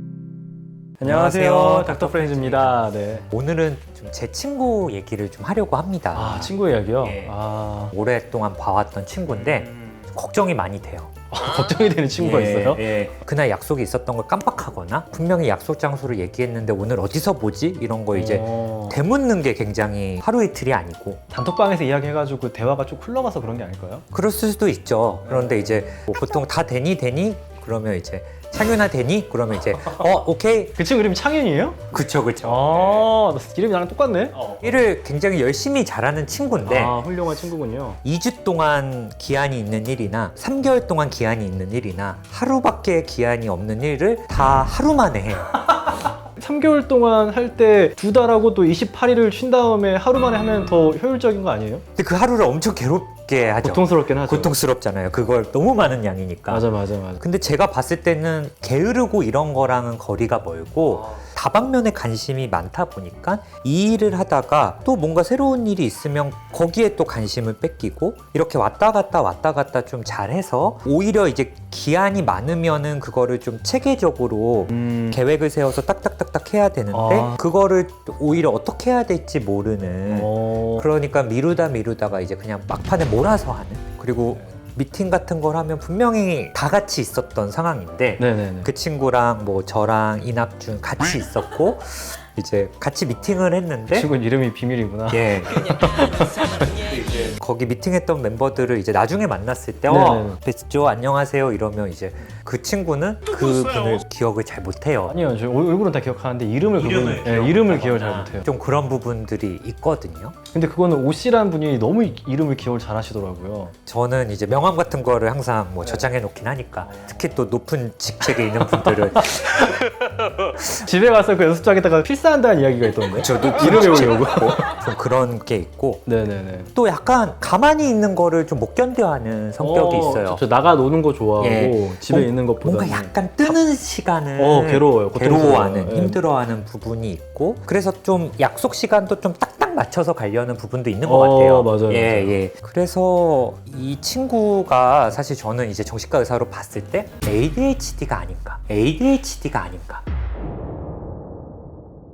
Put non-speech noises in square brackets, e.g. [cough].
안녕하세요. 닥터 프렌즈입니다. 네. 오늘은 좀 제 친구 얘기를 좀 하려고 합니다. 아, 친구 이야기요? 예. 아, 오랫동안 봐왔던 친구인데 좀 걱정이 많이 돼요. 걱정이 되는 친구가 예, 있어요? 예. 그날 약속이 있었던 걸 깜빡하거나 분명히 약속 장소를 얘기했는데 오늘 어디서 보지? 이런 거 이제 어, 되묻는 게 굉장히 하루 이틀이 아니고 단톡방에서 이야기해가지고 대화가 좀 흘러가서 그런 게 아닐까요? 그럴 수도 있죠. 그런데 이제 뭐 보통 다 되니 되니 그러면 이제 창윤아 되니 그러면 이제 어 오케이 그 친구 이름이 창현이에요? 그쵸 그쵸. 아, 이름이 나랑 똑같네? 일을 굉장히 열심히 잘하는 친구인데 아, 훌륭한 친구군요. 2주 동안 기한이 있는 일이나 3개월 동안 기한이 있는 일이나 하루밖에 기한이 없는 일을 다 하루 만에 해요. 3개월 [laughs] 동안 할 때 두 달하고 또 28일을 쉰 다음에 하루 만에 하면 더 효율적인 거 아니에요? 근데 그 하루를 엄청 괴롭 게 하죠. 고통스럽긴 하죠. 고통스럽잖아요. 그걸 너무 많은 양이니까. 맞아, 맞아, 맞아. 근데 제가 봤을 때는 게으르고 이런 거랑은 거리가 멀고 다방면에 관심이 많다 보니까 이 일을 하다가 또 뭔가 새로운 일이 있으면 거기에 또 관심을 뺏기고 이렇게 왔다 갔다 왔다 갔다 좀 잘해서 오히려 이제 기한이 많으면은 그거를 좀 체계적으로 음, 계획을 세워서 딱딱딱딱 해야 되는데 아. 그거를 오히려 어떻게 해야 될지 모르는 어, 그러니까 미루다 미루다가 이제 그냥 막판에 몰아서 하는. 그리고 미팅 같은 걸 하면 분명히 다 같이 있었던 상황인데 네네네. 그 친구랑 뭐 저랑 이낙준 같이 있었고 이제 같이 미팅을 했는데 친구 이름이 비밀이구나. 예. 거기 미팅했던 멤버들을 이제 나중에 만났을 때. 어, 베스죠 안녕하세요 이러면 이제 그 친구는 그분을 기억을 잘 못해요. 아니요, 저 얼- 얼굴은 다 기억하는데 이름을 그분 예, 이름을 기억을 잘 못해요. 좀 그런 부분들이 있거든요. 근데 그거는 오 씨라는 분이 너무 이- 이름을 기억을 잘 하시더라고요. 저는 이제 명함 같은 거를 항상 뭐 저장해 놓긴 하니까 특히 또 높은 직책에 있는 분들은 [laughs] 집에 가서 그 연습장에다가 필사한다는 이야기가 있던데. 저도 이름 외우려고. 좀 그런 게 있고 네네네. 또 약간 가만히 있는 거를 좀 못 견뎌하는 성격이 어, 있어요. 저, 저 나가 노는 거 좋아하고 예. 집에 뭔- 있는 것보다 뭔가 약간 뜨는 시간을 어, 괴로워요. 괴로워하는. 예. 힘들어하는 부분이 있고 그래서 좀 약속 시간도 좀 딱딱 맞춰서 가려는 부분도 있는 것 어, 같아요. 맞아요, 예, 맞아요. 예. 그래서 이 친구가 사실 저는 이제 정신과 의사로 봤을 때 ADHD가 아닌가, ADHD가 아닌가.